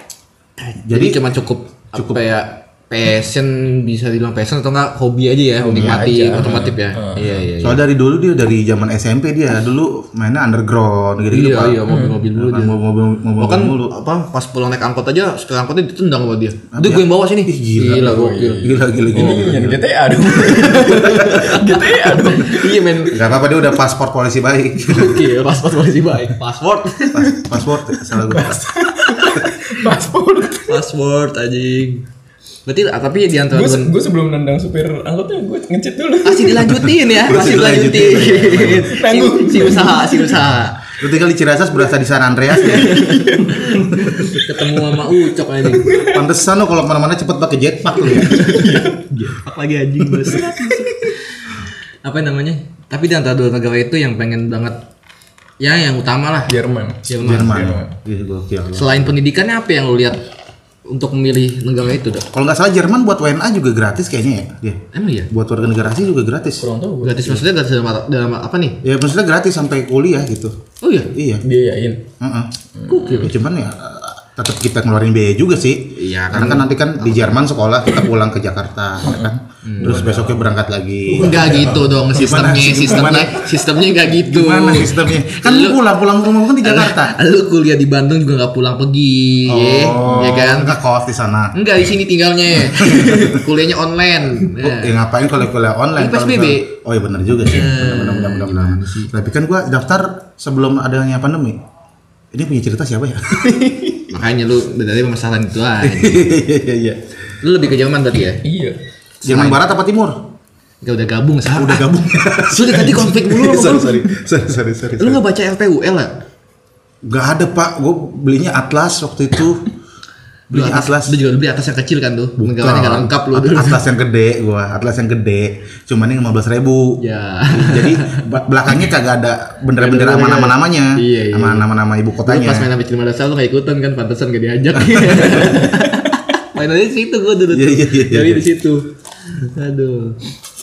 Jadi, Jadi cuma cukup cukup kayak passion bisa dibilang passion atau enggak hobi aja ya menikmati aja. otomotif ya. Ah. Iya iya. iya. soal dari dulu dia dari zaman SMP dia dulu mainnya underground gitu-gitu Iya Pak. Nah, iya Oh, mobil-mobil dulu dia. Main Mobil-mobil mobil Bahkan mulu. kan apa pas pulang naik angkot aja setelah angkotnya ditendang sama dia. Itu gue yang bawa sini. ya? Gila, iya. gokil. Gila gila gila. ini yang GTA dong GTA dong Gitu Iya men. Gak apa-apa dia udah paspor polisi baik. Gokil, paspor polisi baik. Password. Pas, paspor salah gue. paspor Password anjing. Berarti ah, tapi di antara gue dua- gue sebelum nendang supir angkotnya gue ngecit dulu masih dilanjutin ya, Masih masih dilanjutin. Tangguh. si, si usaha, si usaha. Lu tinggal di Ciracas berasa di San Andreas ya. Ketemu sama Ucok anjing. Pantesan lo kalau kemana-mana cepet pakai jetpack lo ya. Pak lagi anjing bos. Apa namanya? Tapi di antara dua negara itu yang pengen banget ya yang utama lah. Jerman Jerman. Jerman. Ih, gokil. Selain pendidikannya apa yang lu lihat untuk memilih negara itu, Dok? Kalau nggak salah Jerman buat WNA juga gratis kayaknya ya. Dia. Emang iya? Buat warga negara asing juga gratis. kurang tahu gue Gratis maksudnya gratis dalam, dalam apa nih? Ya maksudnya gratis sampai kuliah gitu. Oh iya. Iya. biayain Heeh. Gokil. Ya, cuman ya eh, tetap kita ngeluarin biaya juga sih. Iya, Karena kan nanti kan di Jerman sekolah kita pulang ke Jakarta, ya kan. Terus besoknya berangkat lagi. Enggak gitu dong sistemnya, Gimana? sistemnya, sistemnya enggak gitu. Gimana sistemnya? Kan lu pulang-pulang ke rumah kan di Jakarta. Lu kuliah di Bandung juga nggak pulang Oh. pergi, iya, ya, ya kan? Enggak kos di sana. Enggak di sini tinggalnya. Kuliahnya online. Oh, Nah. ya ngapain kalau kuliah online? Ini Kalau PSBB. misalnya- Oh iya benar juga sih. Benar benar benar benar. Tapi kan gua daftar sebelum adanya pandemi. Ini punya cerita siapa ya? Makanya lu dari permasalahan itu aja. Iya iya. Lu lebih ke Jerman tadi ya? iya Jerman Barat apa Timur? Enggak udah gabung sama. Udah gabung. Sudah tadi konflik dulu sama sorry, lu. sorry, sorry, sorry, sorry. Lu enggak baca LPUL ya? Gak ada pak, gue belinya Atlas waktu itu. Beli Belinya atas, Atlas. lu juga beli atas yang kecil kan tuh. Negaranya enggak lengkap lu. At- Atlas yang gede gua, Atlas yang gede. Cuman yang 15 ribu. Ya. Jadi ba- belakangnya kagak ada bendera-bendera sama nama-namanya. Iya, iya. Sama nama-nama ibu Lu kotanya. pas main sampai Cilma Dasar lu gak ikutan kan, pantesan gak diajak. main aja di situ gua dulu. Iya, iya, iya, Jadi iya. di situ. Aduh.